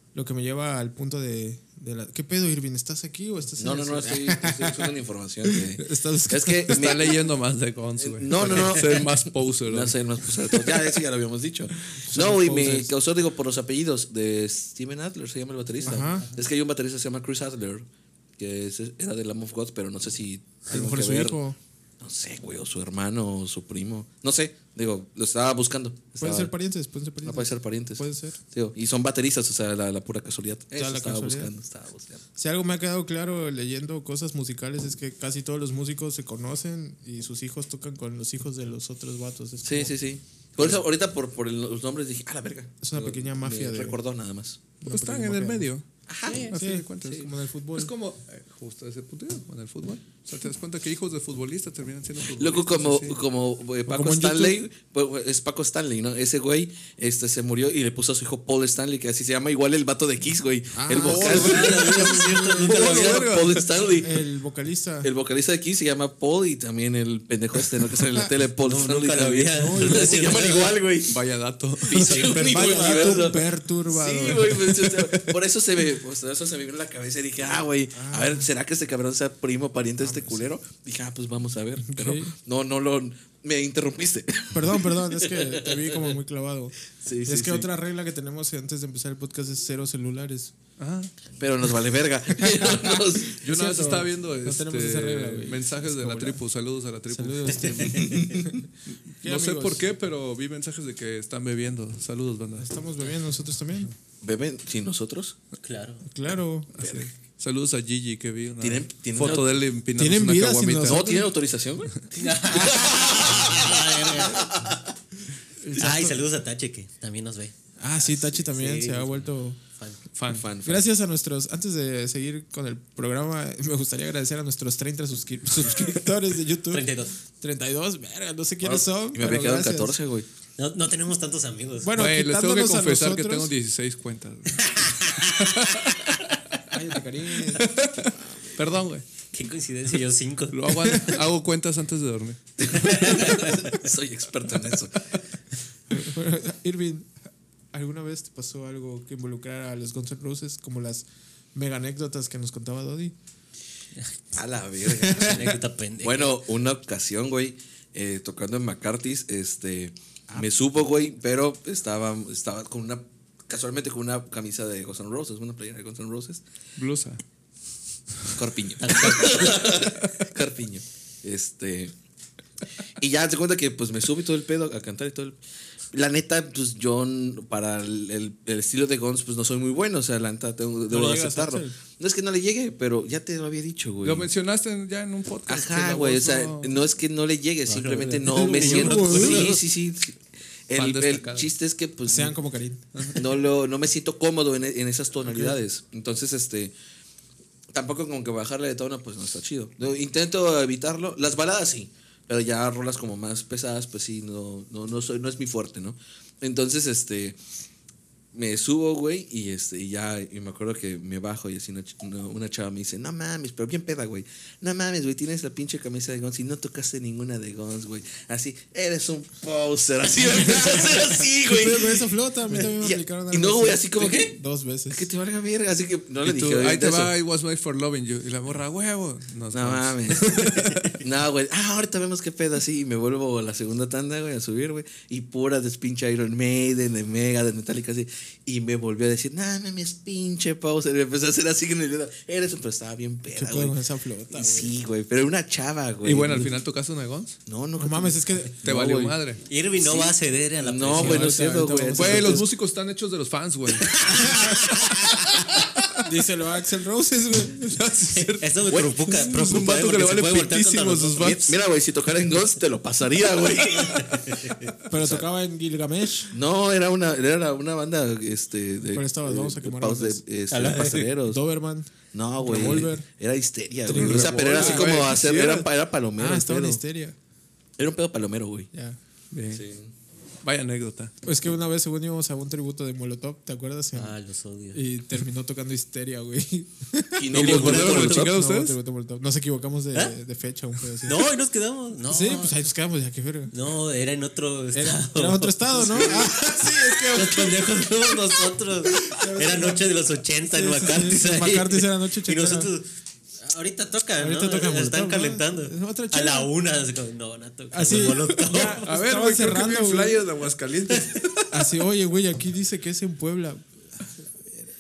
Lo que me lleva al punto de, de la- ¿Qué pedo, Irving? ¿Estás aquí o estás en No, no, el- no, estoy, estoy buscando información. que- Estás- es que Está me- leyendo más de Guns, güey. Eh, No, no, no. Ser más poser. No güey. sé, nos puso de todo. Ya, eso ya lo habíamos dicho. No, y me causó, digo, por los apellidos de Steven Adler, se llama el baterista. Es que hay un baterista que se llama Chris Adler, que es- era de Lamb of God, pero no sé si. A lo tengo mejor que es su ver. hijo. No sé, güey, o su hermano, o su primo. No sé, digo, lo estaba buscando. Pueden Estaba- ser parientes, pueden ser parientes. No puede ser parientes. Pueden ser. Digo, y son bateristas, o sea, la, la pura casualidad. Eso la estaba casualidad. buscando, estaba buscando. Si algo me ha quedado claro leyendo cosas musicales es que casi todos los músicos se conocen y sus hijos tocan con los hijos de los otros vatos. Es Sí, como- sí, sí. Por eso, ahorita por, por el- los nombres dije, ah, la verga. Es una Digo, pequeña me mafia de- Recordó nada más. Pues están en el medio. Ajá, sí, a fin de cuentas. sí, como en el fútbol. Es como, eh, justo ese punto, con el fútbol. O sea, te das cuenta que hijos de futbolistas terminan siendo futbolistas. Loco, como, así. como eh, Paco como en Stanley, pues, es Paco Stanley, ¿no? Ese güey este, se murió y le puso a su hijo Paul Stanley, que así se llama, igual el vato de Kiss, güey. Ah, el vocal. Nunca lo había- Paul Stanley. El vocalista. El vocalista de Kiss se llama Paul y también el pendejo este, ¿no? Que sale en la tele, Paul No, Stanley nunca lo también. había. se llaman igual, güey. Vaya dato. Único Vaya dato universo. perturbador. Sí, güey. pues, o sea, por eso se me, pues, por eso se me vino en la cabeza y dije, ah, güey, a ver, ¿será que este cabrón sea primo, pariente de este culero? Dije, ah, pues vamos a ver. Pero Ok. no, no lo. Me interrumpiste. Perdón, perdón, es que te vi como muy clavado. Sí, es sí, que sí. otra regla que tenemos antes de empezar el podcast es cero celulares. Ah, Pero nos vale verga. yo Nos- una vez Cierto. estaba viendo No este, tenemos esa regla, güey. mensajes de la tripu. Saludos a la tripu. Saludos. este, ¿Qué, No sé amigos? por qué, pero vi mensajes de que están bebiendo. Saludos, banda. Estamos bebiendo nosotros también. ¿Beben sin nosotros? Claro. Claro. Saludos a Gigi que vi una ¿Tienen- tienen- foto de él empinando ¿Tienen una vida sin caguamita. nosotros? No, ¿tienen autorización, güey? Ay, saludos a Tache que también nos ve. Ah, sí, Tachi también se ha vuelto. Fan. Fan, fan. Gracias a nuestros. Antes de seguir con el programa, me gustaría agradecer a nuestros 30 suscri- suscriptores de YouTube. 32. 32, verga, no sé quiénes son. Y me había pero quedado en gracias. 14, güey. No, no tenemos tantos amigos. Bueno, Güey, les tengo que quitándonos a confesar que tengo nosotros- 16 cuentas. güey. Cállate, Karim. Perdón, güey. Qué coincidencia, yo cinco. Lo hago, an- hago cuentas antes de dormir. Soy experto en eso. Bueno, Irving, ¿alguna vez te pasó algo que involucrara a los Guns N' Roses como las mega anécdotas que nos contaba Dodi? A la verga. Anécdota pendeja. Bueno, una ocasión, güey, eh, tocando en McCarthy's, este, me supo, güey, pero estaba, estaba con una, casualmente con una camisa de Guns N' Roses, una playera de Guns N' Roses, Blusa. Corpiño. Corpiño. Este. Y ya se cuenta que pues me subí todo el pedo a cantar y todo el. La neta, pues yo n- para el, el- el estilo de Guns, pues no soy muy bueno. O sea, la neta, tengo, debo llegas, aceptarlo. Axel. No es que no le llegue, pero ya te lo había dicho, güey. Mm. Lo mencionaste en- ya en un podcast. que Ajá, la güey. O voz sea, no- no es que no le llegue, simplemente no Pero me yo siento. no Sí, puedo. sí, sí. sí. Fan El, el destacado. chiste es que pues. Sean como Karim. no, lo, no me siento cómodo en, en esas tonalidades. Entonces, este. Tampoco como que bajarle de tono, pues no está chido. Yo intento evitarlo. Las baladas sí. Pero ya rolas como más pesadas, pues sí, no, no, no, soy, no es mi fuerte, ¿no? Entonces, este. Me subo, güey, y este, y ya, y me acuerdo que me bajo y así una, ch- una, una chava me dice, no mames, pero bien peda, güey. No mames, güey, tienes la pinche camisa de Guns y no tocaste ninguna de Guns, güey. Así, eres un poser. Así me empezó a hacer así, güey. Pero con esa flota, a mí también me Y- aplicaron y algo no, güey, así. así como que- Dos veces. Que te valga verga, así que no Y le tú, dije. ahí ahorita te eso. va, I was made for loving you. Y la borra, huevo. Nos No vamos. mames. no, güey. Ah, ahorita vemos qué pedo así. Y me vuelvo a la segunda tanda, güey, a subir, güey. Y puras de pinche Iron Maiden, de Mega, de Metallica, así. Y me volvió a decir, no nah, mames, pinche pausa. Y me empezó a hacer así que me dio la- Eres un, pero estaba bien ¿Qué peda, pedo con güey. esa flota? güey? Sí, güey, pero era una chava, güey. Y bueno, al final tocaste una Gons. No, no, No mames, es que. Te No, valió güey. madre. Irving no va a ceder a la No, presión. güey, no es ahorita- cierto, ahorita güey. vamos Güey, los músicos están hechos de los fans, güey. Díselo a Axel Roses, güey. Esto me preocupa. es un preocupa vato eh, que le porque se vale puede voltear pitísimo contra sus nosotros. Mi- Mira, güey, si tocara en Ghost te lo pasaría, güey. Pero tocaba en Gilgamesh. No, era una, era una banda este, de. Pero estabas, de- vamos a de quemar paus de, bandas. este, pasajeros. Doberman. No, güey. Revolver. Era histeria, güey. O sea, pero era así Revolver, como güey, hacer. quisiera. Era, pa- era palomero. Ah, el estaba en pedo. histeria. Era un pedo palomero, güey. Ya. Vaya anécdota. Es que una vez, según íbamos a un tributo de Molotov, ¿te acuerdas? En- Ah, los odio. Y terminó tocando histeria, güey. Y no, ¿Y pues, los volvieron bueno, a chingar a No, ustedes? tributo a Molotov. Nos equivocamos de, de fecha, un pedo así. No, y nos quedamos. No, Sí, pues ahí nos quedamos, ya qué verga. no era en otro Era, estado. era otro estado, ¿no? Ah, sí, es que. Los pendejos fuimos nosotros. Era noche de los 80 en Sí, sí, McCarthy's. sí, ahí. McCarthy's era noche Y ochentera. nosotros. Ahorita toca, Ahorita ¿no? toca Molotov, Están ¿no? calentando. Es otra a chela. la una. así como, No, van a tocar. Así. los Molotov. ya, A ver, güey, estaban creo que cerrando, vi un güey. flyer de Aguascalientes. Así, oye, güey, aquí dice que es en Puebla.